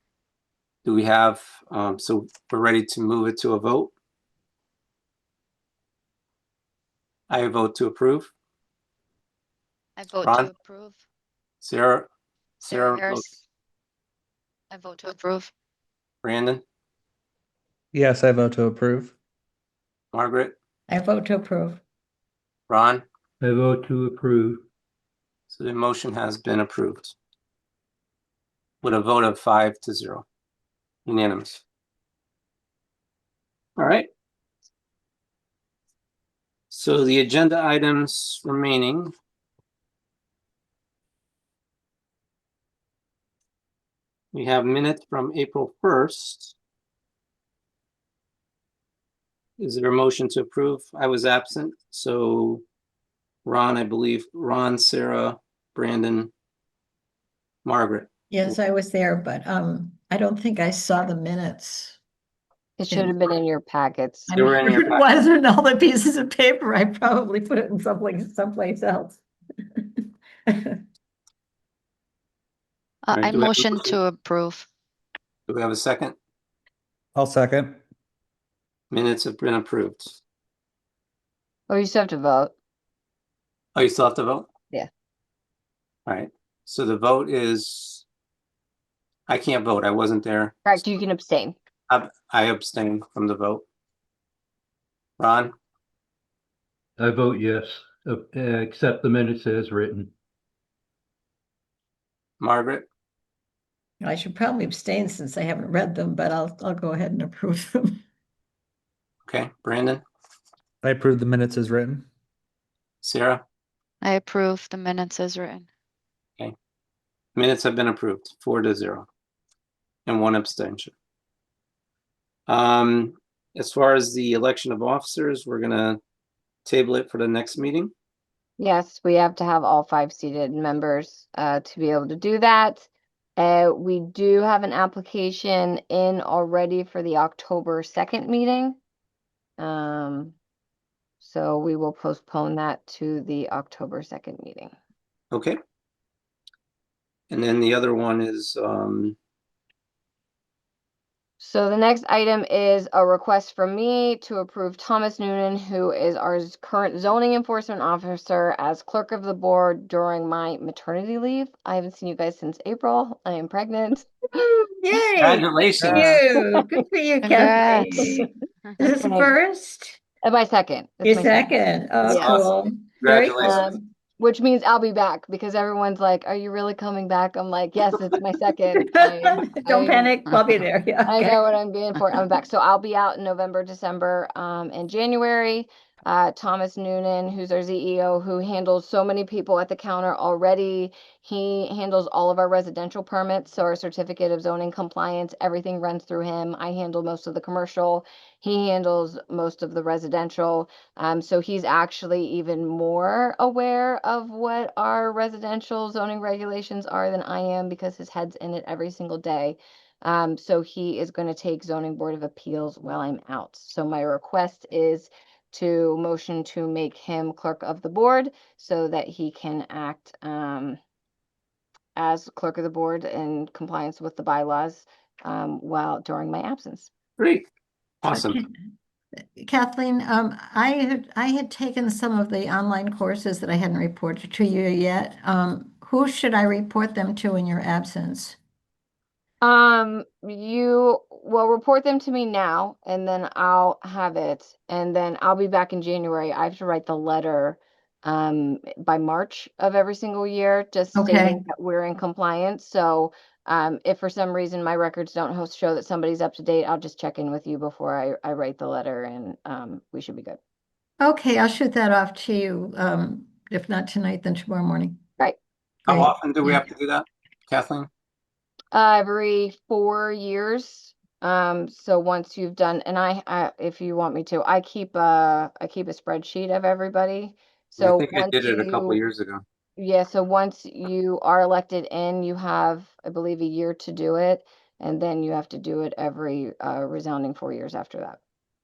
Do we have, um, so we're ready to move it to a vote? I vote to approve. I vote Ron? to approve. Sarah? Sarah votes- Harris. I vote to approve. Brandon? Yes, I vote to approve. Margaret? I vote to approve. Ron? I vote to approve. So the motion has been approved. With a vote of five to zero. Unanimous. All right. So the agenda items remaining. We have minutes from April first. Is there a motion to approve? I was absent, so Ron, I believe, Ron, Sarah, Brandon, Margaret. Yes, I was there, but um, I don't think I saw the minutes. It Yeah. should have been in your packets. I They were in mean, your It packet. wasn't all the pieces of paper. I probably put it in someplace, someplace else. Uh, Alright, I do we have a motion motion? to approve. Do we have a second? I'll second. Minutes have been approved. Oh, you still have to vote. Oh, you still have to vote? Yeah. All right, so the vote is, I can't vote. I wasn't there. Correct, you can abstain. I abstain from the vote. Ron, I vote yes, uh, uh, accept the minutes as written. Margaret, I should probably abstain since I haven't read them, but I'll, I'll go ahead and approve them. okay, Brandon, I approve the minutes as written. Sarah, I approve the minutes as written. minutes have been approved, four to zero. And one abstention. Um, as far as the election of officers, we're gonna table it for the next meeting. Yes, we have to have all five seated members uh, to be able to do that. Uh, we do have an application in already for the October 2nd meeting. Um, so we will postpone that to the October 2nd meeting. Okay. And then the other one is, um, So the next item is a request from me to approve Thomas Noonan, who is our z- current zoning enforcement officer as clerk of the board during my maternity leave. I haven't seen you guys since April. I am pregnant. Yay! congratulations. You, good for you, Congrats. Kathy. This Okay. first, Uh, My second. It's your my second. Um, second, oh, cool. Very cool. Congratulations. Which means I'll be back because everyone's like, are you really coming back? I'm like, yes, it's my second. I'm- Don't I'm- panic, I'll be there, yeah. I okay. know what I'm being for. I'm back. So I'll be out in November, December, um, and January. Uh, Thomas Noonan, who's our CEO, who handles so many people at the counter already. He handles all of our residential permits, so our certificate of zoning compliance, everything runs through him. I handle most of the commercial. He handles most of the residential. Um, so he's actually even more aware of what our residential zoning regulations are than I am because his head's in it every single day. Um, so he is going to take zoning board of appeals while I'm out. So my request is to motion to make him clerk of the board so that he can act, um, as clerk of the board in compliance with the bylaws, um, while during my absence. Great. Awesome. Okay. Kathleen, um, I had, I had taken some of the online courses that I hadn't reported to you yet. Um, who should I report them to in your absence? Um, you will report them to me now and then I'll have it and then I'll be back in January. I have to write the letter um by March of every single year, just Okay. stating that we're in compliance. So um if for some reason my records don't ho- show that somebody's up to date, I'll just check in with you before I I write the letter and um we should be good. Okay, I'll shoot that off to you, um, if not tonight, then tomorrow morning. Right. How Great. often do we have to do that, Kathleen? Uh, every four years. Um, so once you've done, and I, I, if you want me to, I keep a, I keep a spreadsheet of everybody. I So think I once did it a couple you- years ago. Yeah, so once you are elected in, you have, I believe, a year to do it, and then you have to do it every uh, resounding four years after that.